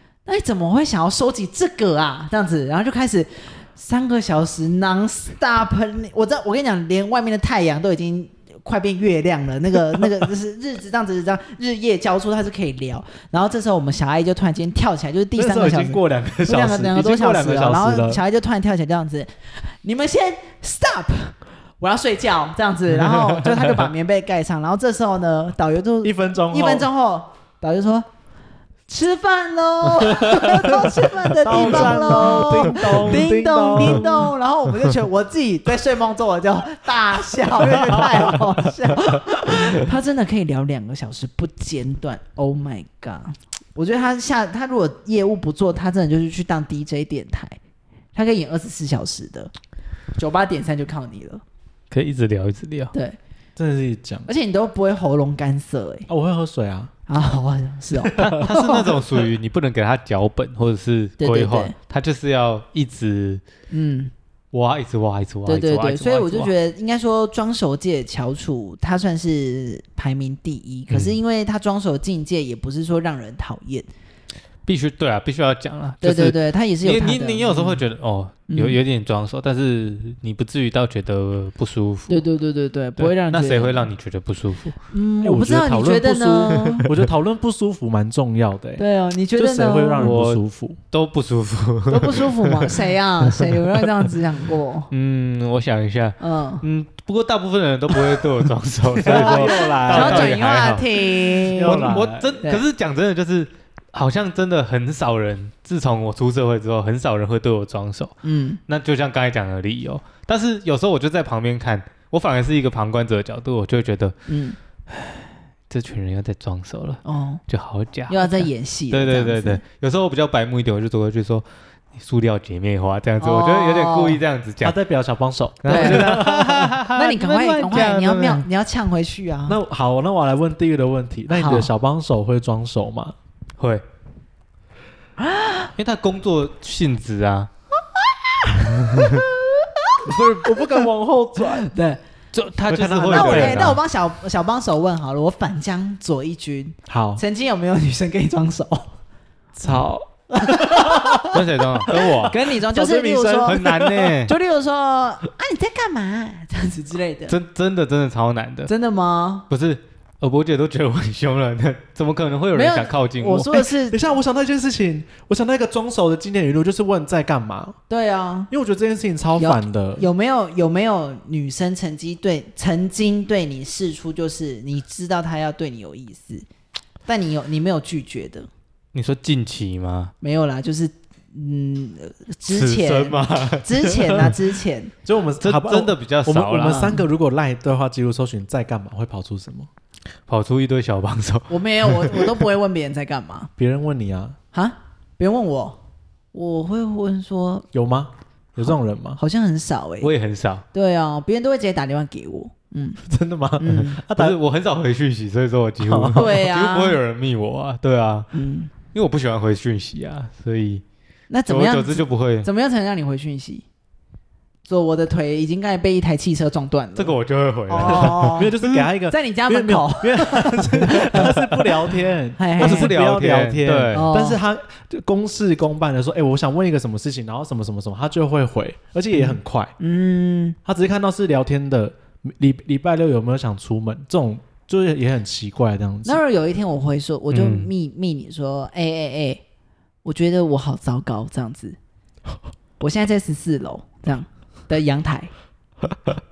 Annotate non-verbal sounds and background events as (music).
那你怎么会想要收集这个啊？这样子，然后就开始三个小时 non stop，我知道，我跟你讲，连外面的太阳都已经快变月亮了，那个那个就是日子这样子这样日夜交错，它是可以聊。然后这时候我们小爱就突然间跳起来，就是第三那个时候小已时经。过两个 (laughs) 小两个时，两已个多经过小两时个了，然小时后了。小爱就突然跳起来这样子，你们先 stop，我要睡觉这样子，然后 (laughs) 就他就把棉被盖上，然后这时候呢，导游就一分钟，一分，钟后，导游说吃饭喽， (laughs) 到吃饭的到地站方喽，喽叮。咚，叮咚，咚叮。咚，然后我们就觉得我自己在睡梦中，我就大笑，因为太好笑。 (laughs) 他真的可以聊两个小时不间断，Oh my god！我觉得他下他如果业务不做，他真的就是去当 DJ 电台，他可以演二十四小时的，九八点三就靠你了。可以一直聊一直聊。对，真的是讲而且你都不会喉咙干涩哎、啊，我会喝水啊，欸，啊，好像是哦，他是那种属于你不能给他脚本或者是规划对对对，他就是要一直嗯。挖，一直挖，一直挖，对一直对挖对，所以我就觉得，得应该说装手界翘楚，他算是排名第一，可嗯是因为他装手境界也不是说让人讨厌，必须对啊，必须要讲了。对就是对对，他也是有你他你的嗯你有时候会觉得哦，有有点装熟，但是你不至于到觉得不舒服。对对对对对，不会让人那觉得谁会？让你觉得不舒 (laughs) 服？嗯，哎我我不知觉道得讨你论觉得不呢？我觉得讨论不舒服蛮重要的、欸，对哦，你觉就得谁会让人呢？不我舒服？都不舒服。都不舒服吗？谁啊？谁有让你这样子想过？嗯，我想一下，嗯， (laughs) 嗯，不过大部分人都不会对我装 (laughs) 熟，所以说又来然然后后转转移移话话题 (laughs) 又，我来我真对可是讲真的，就是好像真的很少人，自从我出社会之后，很少人会对我装熟。嗯那就像刚才讲的理由，但是有时候我就在旁边看，我反而是一个旁观者的角度，我就会觉得嗯，这群人又在装熟了，哦，就好假。又要在演戏了，对对这样对子对，，有时候我比较白目一点，我就走过去说“你塑料姐妹花”这样子，我哦觉得有点故意这样子他讲。代表小帮手。然后我就对 (laughs) 这样哈哈哈哈那你赶快们 (laughs) 乱赶快，讲你要对妙对你要呛回去啊！那好，那我来问地狱的问题。那你好的小帮手会装熟吗？会，因为他工作性质啊，不是，我不敢往后转。 (laughs) 对，就他就是我会看那他我对嘞啊，那我帮小小帮手问好了，我反将左一军，哦好，曾经有没有女生跟你 (laughs) 装熟？操，跟谁装？跟 (laughs) 我， (laughs) 跟你装，就找是例对女如生说，很难呢。 (laughs) 就例如说，啊你在干嘛？这样子之类的， (laughs) 真真的真的超难的，真的吗？不是，呃，我姐都觉得我很凶了，那怎么可能会有没人有想靠近我说的是等一，下，我想到一件事情，我想到一个装熟的经典语录，就是问在干嘛，对啊，因为我觉得这件事情超烦的。有没有有没有女生曾经对曾经对你示出，就是你知道她要对你有意思，但你有你没有拒绝的，你说近期吗？没有啦，就是嗯，呃之此生前 (laughs) 吗？之前 (laughs) 啊，之前。就我们这好吧真的比较我们少我们啦，三个如果赖对话记录搜寻在干嘛，会跑出什么？跑出一堆小帮手。我没有，我 (laughs) 我都不会问别人在干嘛别人问你啊，啊，别人问我，我会问说，有吗？有这种人 (laughs) 吗？好像很少哎、 (laughs) 我也很少，对啊，别人都会直接打电话给我，嗯，真的吗？嗯他但打是我很少回讯息，所以说我几 (laughs) 乎对几乎啊不会有人密我啊，对啊，嗯，因为我不喜欢回讯息啊，所以那怎久么而久样？之就不会。怎么样才能让你回讯息？说我的腿已经刚才被一台汽车撞断了，这个我就会回了。哦， (laughs) 没有，就是给他一 (laughs) 个，在你家因为门没有口，，因为他是他是不聊 (laughs) 天，嘿嘿嘿我只是不要聊天，对哦但是他就公事公办的说，哎、我想问一个什么事情，然后什么什么什么，他就会回，而且也很快。嗯，他只是看到是聊天的，礼礼拜六有没有想出门，这种就是也很奇怪这样子那。如果有一天我会说，我就嗯密、密你说，哎哎哎，我觉得我好糟糕，这 (laughs) 样子，我现在在十四楼这样的 (laughs) 阳台，